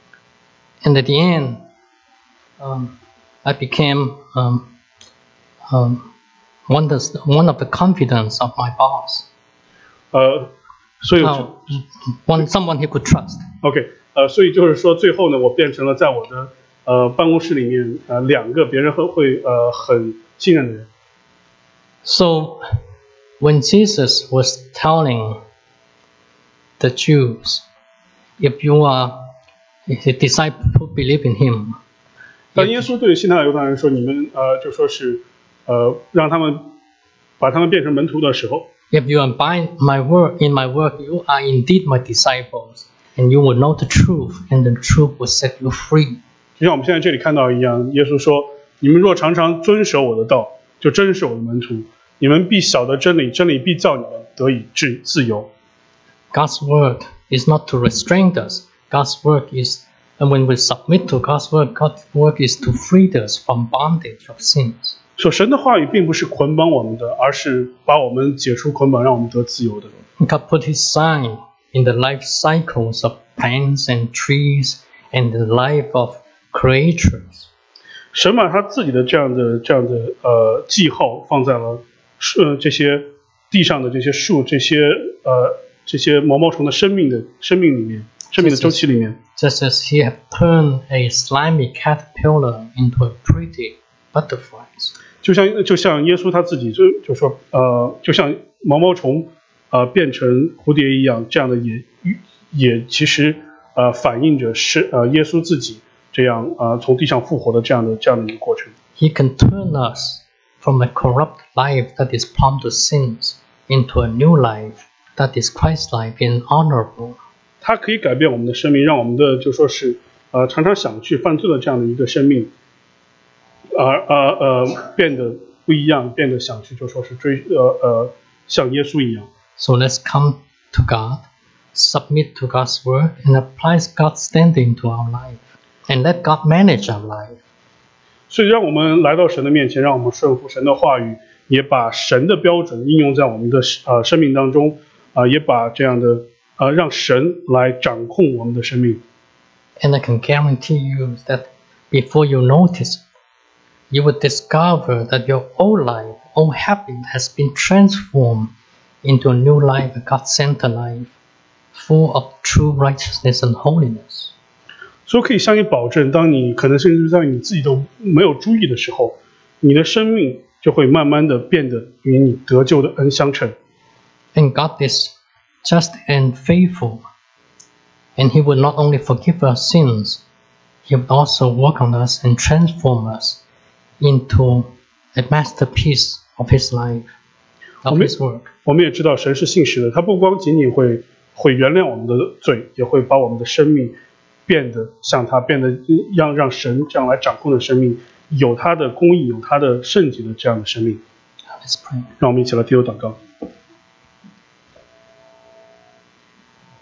And at the end, um, I became um, um, one, of the, one of the confidence of my boss. 呃，所以就、Oh, one, someone he could trust. OK，呃，所以就是说最后呢，我变成了在我的呃办公室里面呃两个别人会会呃很信任的人。So, when Jesus was telling the Jews, if you are a disciple who believe in him, 当耶稣对希腊犹太人说：“你们呃就说是呃让他们把他们变成门徒的时候，If you abide my word in my word, you are indeed my disciples, and you will know the truth, and the truth will set you free. 就像我们现在这里看到一样，耶稣说：“你们若常常遵守我的道，就真是我的门徒。你们必晓得真理，真理必叫你们得以自自由。” God's word is not to restrain us. God's word is, and when we submit to God's word, God's word is to free us from bondage of sins. 说神的话语并不是捆绑我们的，而是把我们解除捆绑，让我们得自由的。God put His sign in the life cycles of plants and trees and the life of creatures. 神把他自己的这样的这样的呃记号放在了呃这些地上的这些树这些呃这些毛毛虫的生命的生命里面生命的周期里面。Just as He had turned a slimy caterpillar into a pretty butterfly. 就像就像耶稣他自己就就说呃，就像毛毛虫呃变成蝴蝶一样，这样的也也其实呃反映着是呃耶稣自己这样呃从地上复活的这样的这样的一个过程。He can turn us from a corrupt life that is prone to sins into a new life that is Christ-like and honorable. 它可以改变我们的生命，让我们的就说是呃常常想去犯罪的这样的一个生命，而而呃变得不一样，变得想去就说是追呃呃像耶稣一样。So let's come to God, submit to God's word, and apply God's standing to our life, and let God manage our life. 所以，让我们来到神的面前，让我们顺服神的话语，也把神的标准应用在我们的呃生命当中，啊、呃，也把这样的呃让神来掌控我们的生命。And I can guarantee you that before you notice you would discover that your old life, old habit has been transformed into a new life, a God centered life, full of true righteousness and holiness. 所以可以向你保证，当你可能甚至在你自己都没有注意的时候，你的生命就会慢慢的变得与你得救的恩相称。And God is just and faithful, and He will not only forgive our sins, He will also work on us and transform us into a masterpiece of His life, of His work. 我们也知道神是信实的，他不光仅仅会会原谅我们的罪，也会把我们的生命变得像他，变得让让神这样来掌控的生命，有他的公义，有他的圣洁的这样的生命。Let's pray. 让我们一起来低头祷告。